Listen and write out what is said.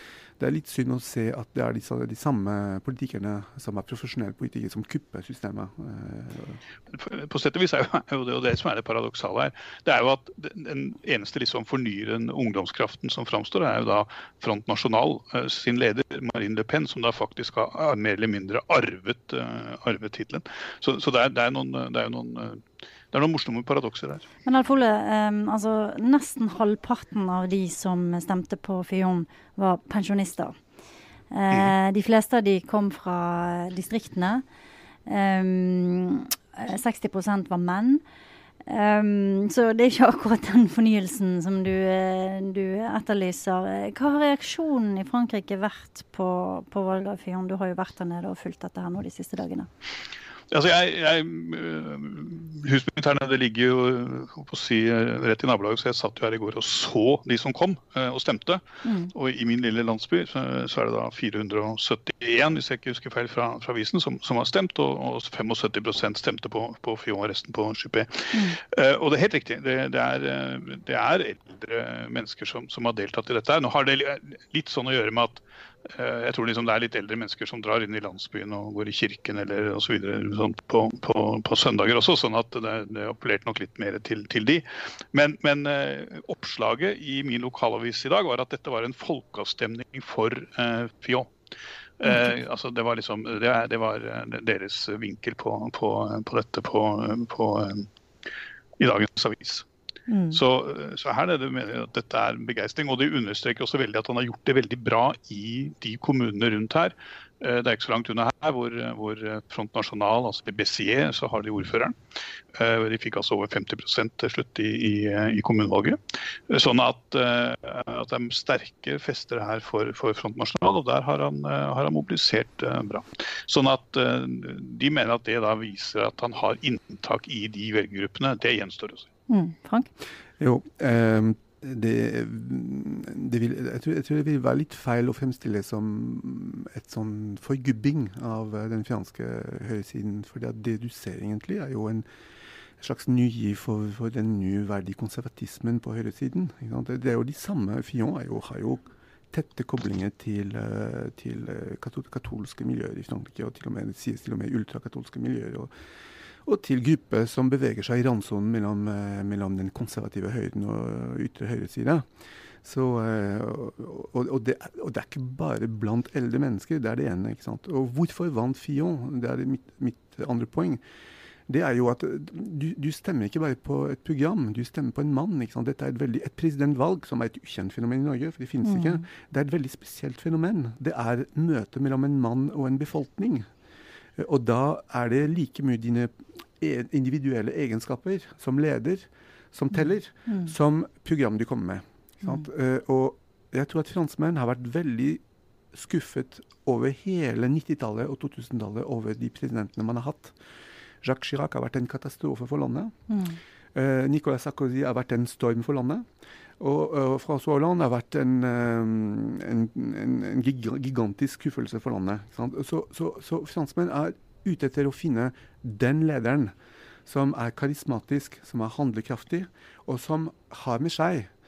det er litt synd å se at det er de, de samme politikerne som er profesjonelle politikere, som kupper systemet. På sett og vis er jo det, og det som er det paradoksale her, det er jo at den eneste liksom fornyeren ungdomskraften som framstår, er jo da Front National eh, sin leder, Marine Le Pen, som da faktisk har mer eller mindre arvet, uh, arvet tittelen. Så, så det, er, det, er noen, det er jo noen det er noen morsomme paradokser her. Men Alf Ole, um, altså, nesten halvparten av de som stemte på Fillon, var pensjonister. Uh, mm. De fleste av de kom fra distriktene. Um, 60% var menn. Um, så det er ikke akkurat den fornyelsen som du, du, etterlyser. Hva har reaksjonen i Frankrike vært på, på valget av Fillon? Du har jo vært der nede og fulgt dette her nå de siste dagene. Altså jeg, jeg, øh, huset mitt her nede ligger jo si, rett i nabolaget, så jeg satt jo her i går og så de som kom øh, og stemte. Mm. Og i min lille landsby så, så, er det da 471, hvis jeg ikke husker feil fra, fra avisen, som, som, har stemt. Og, og 75% stemte på, på Fion og resten på Juppé. Mm. Uh, og det er helt riktig. Det, det, er, det er, eldre mennesker som, som, har deltatt i dette. Nå har det litt sånn å gjøre med at Eh, jeg tror liksom det er litt eldre mennesker som drar inn i landsbyen og går i kirken eller osv. Sånn på, på, på, søndager også, sånn at det, det appellerte nok litt mer til, til de. Men, men uh, oppslaget i min lokalavis i dag var at dette var en folkeavstemning for eh, Fion. Eh, altså det var liksom det, det, var deres vinkel på, på, på dette på, i dagens avis. Mm. Så, så, her er det at dette er begeistring. Og det understreker også veldig at han har gjort det veldig bra i de kommunene rundt her. Eh, det er ikke så langt unna her hvor, hvor Front National, altså i så har de ordføreren. Eh, de fikk altså over 50 til slutt i, i, i, kommunevalget. Sånn at, eh, at, er sterke fester her for, for Front National, og der har han, har han, mobilisert bra. Sånn at de mener at det da viser at han har inntak i de velgergruppene. Det gjenstår å si. Mm. Frank? Jo, um, det, det vil, jeg, tror, jeg, tror, det vil være litt feil å fremstille som et sånn forgubbing av eh, den franske høyresiden. For det du ser egentlig, er jo en slags ny giv for, for, den nyverdige konservatismen på høyresiden. Det, det, er jo de samme Fillon har jo tette koblinger til, eh, til eh, katolske miljøer i Frankrike, og til og med, det sies til og med ultrakatolske miljøer. og og til grupper som beveger seg i randsonen mellom, eh, mellom, den konservative høyden og ytre høyreside. Så, eh, og, og, det, og, det, er ikke bare blant eldre mennesker, det er det ene. ikke sant? Og hvorfor vant Fillon? Det er mitt, mitt andre poeng. Det er jo at du, du, stemmer ikke bare på et program, du stemmer på en mann. ikke sant? Dette er et, veldig, et presidentvalg, som er et ukjent fenomen i Norge, for det finnes mm. ikke. Det er et veldig spesielt fenomen. Det er møtet mellom en mann og en befolkning. Og da er det like mye dine individuelle egenskaper som leder som teller, mm. som program de kommer med. Mm. Uh, og jeg tror at franskmenn har vært veldig skuffet over hele 90-tallet og 2000-tallet over de presidentene man har hatt. Jacques Chirac har vært en katastrofe for landet. Mm. Uh, Nicolas Sarkozy har vært en storm for landet. Og uh, François Hollande har vært en, en, en, en gigantisk skuffelse for landet. Så, så, så franskmenn er ute etter å finne den lederen som er karismatisk, som er handlekraftig, og som har med seg